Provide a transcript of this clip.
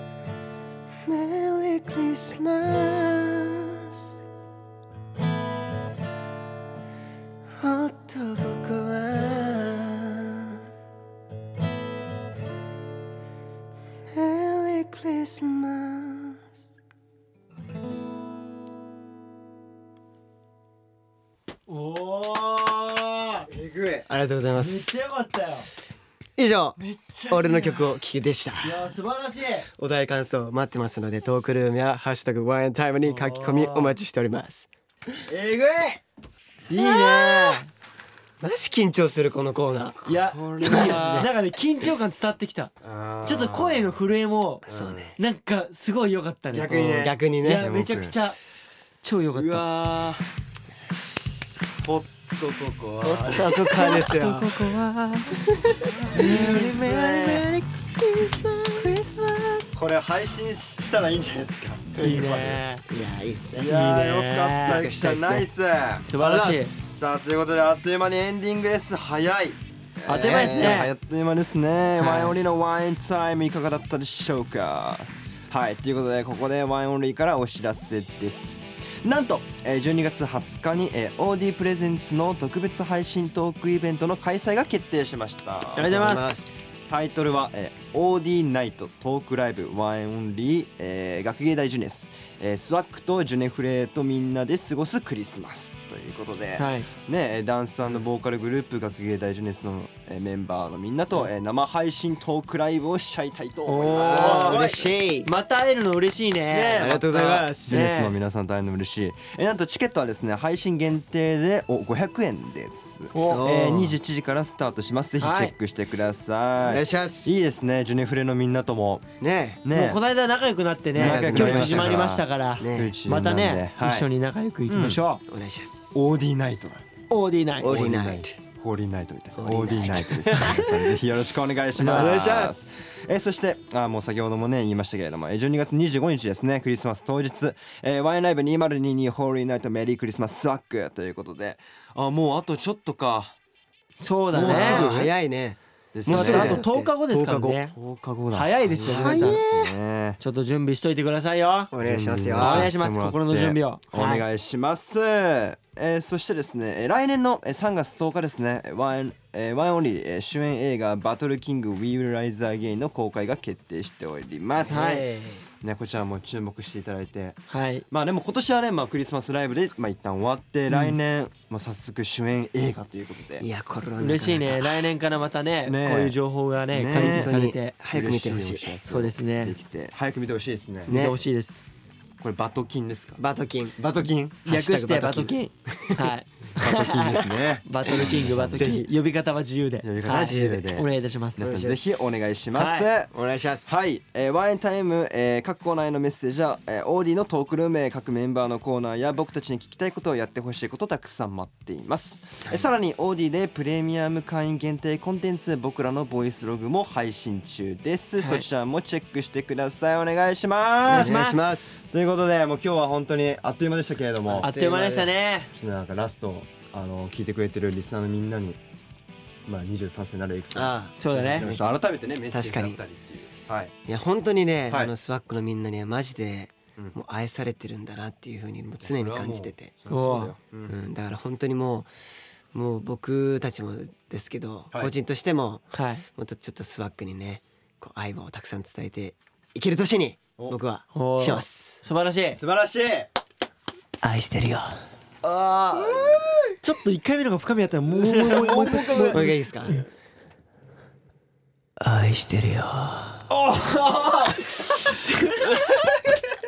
メリークリスマスりがとうございまめっすちゃよかったよ。以上俺の曲を聴きでした。いや素晴らしい。お題感想待ってますのでトークルームやハッシュタグワンエンタイムに書き込みお待ちしております。えぐい。いいね。マジ緊張するこのコーナー。いやこれいいですね。なんかね緊張感伝わってきた。ちょっと声の震えもそうね。なんかすごい良かったね。逆にね。逆にね。いやめちゃくちゃ超良かっうたわー。ホットココアホットココア。ですよここはこれ配信したらいいんじゃないですか。スいいねいやいいっすねいやーいいね。よかったしたナイス素晴らしい。さあということであっという間にエンディングです。早い。あっという間ですね。えーあっという間ですね、はい。ワインオンリーのワインタイムいかがだったでしょうか。はい。ということでここでワインオンリーからお知らせですなんと、えー12月20日に、えー、OD プレゼンツの特別配信トークイベントの開催が決定しました。ありがとうございます。タイトルは、えー、OD ナイトトークライブワインオンリー、えー学芸大ジュネス、えースワックとジュネフレとみんなで過ごすクリスマスということで、はい。ね、えーダンスボーカルグループ学芸大ジュネスの、えーメンバーのみんなと、えー生配信トークライブをしちゃいたいと思います。嬉しい。また会えるの嬉しいね。ねありがとうございます。ジュネスの皆さん大変嬉しい、えーなんとチケットはですね配信限定でお500円です、おえー、21時からスタートします。ぜひチェックしてください、お願いします。いいですねジュネフレのみんなとも。ね。もうねこの間仲良くなってね距離縮まりましたから。ね。またねはい。一緒に仲良くいきましょお願いします。オーディナイトだ。う OD ナイト。オーディナイト。ホーリーナイトみたいな。オーディナイトです。ぜひよろしくお願いします。お願いします。えーそしてあもう先ほどもね言いましたけれどもえー12月25日ですねクリスマス当日、えー、ワインライブ2022ホーリーナイトメリークリスマススワックということで。あもうあとちょっとか。そうだもうすぐね早いねもうすぐあとだって。10日後ですからね。10日後。だ。早いですよ早い。皆さん。ねちょっと準備しといてくださいよ。お願いしますよ。お願いします。心の準備を。お願いします、えーそしてですねえー来年のえー3月10日ですねワイン、えーワインオンリーえー主演映画「バトルキング We Will Rise Again」の公開が決定しております、はいね、こちらも注目していただいて。はい。まあでも今年はね、まあ、クリスマスライブで、まあ、一旦終わって、来年、まあ、早速主演映画ということで。いやこれは嬉しいね。来年からまたねね。こういう情報がねね。解禁されて早く見てほしい。そうですね。できて早く見てほしいですね。見てほしいですこれバトキンですか？バトキン。バトキン？略してバトキン。はい。バトキンですね。バトルキングバトルキン。グ呼び方は自由で。呼び方は自由で。はいお願いいたします。皆さんぜひお願いします。はお願いします。はい、えー、ワインタイム、えー、各コーナーへのメッセージは、えー、オーディのトークルームへ各メンバーのコーナーや僕たちに聞きたいことをやってほしいことたくさん待っています、えーさらにオーディでプレミアム会員限定コンテンツ僕らのボイスログも配信中です、はい。そちらもチェックしてください。お願いします。お願いします。ということでもう今日は本当にあっという間でしたけれども。あっという間でしたね。ちょっとなんかラストあの聞いてくれてるリスナーのみんなにまあ23歳になるエクあそうだね。改めてねメッセージだったりっていうはい。あいや本当にね、はい。あのスワックのみんなにはマジでうん。もう愛されてるんだなっていうふうにもう常に感じてて。そうそうん。ん、だから本当にもうもう僕たちもですけど、はい。個人としてもはい。もっとちょっとスワックにねこう愛をたくさん伝えていける年にお僕はします。素晴らしい。素晴らしい。愛してるよ。あー。ちょっと一回目のが深みやったらもう もうもうもうもうもう一回いいですか？愛してるよ。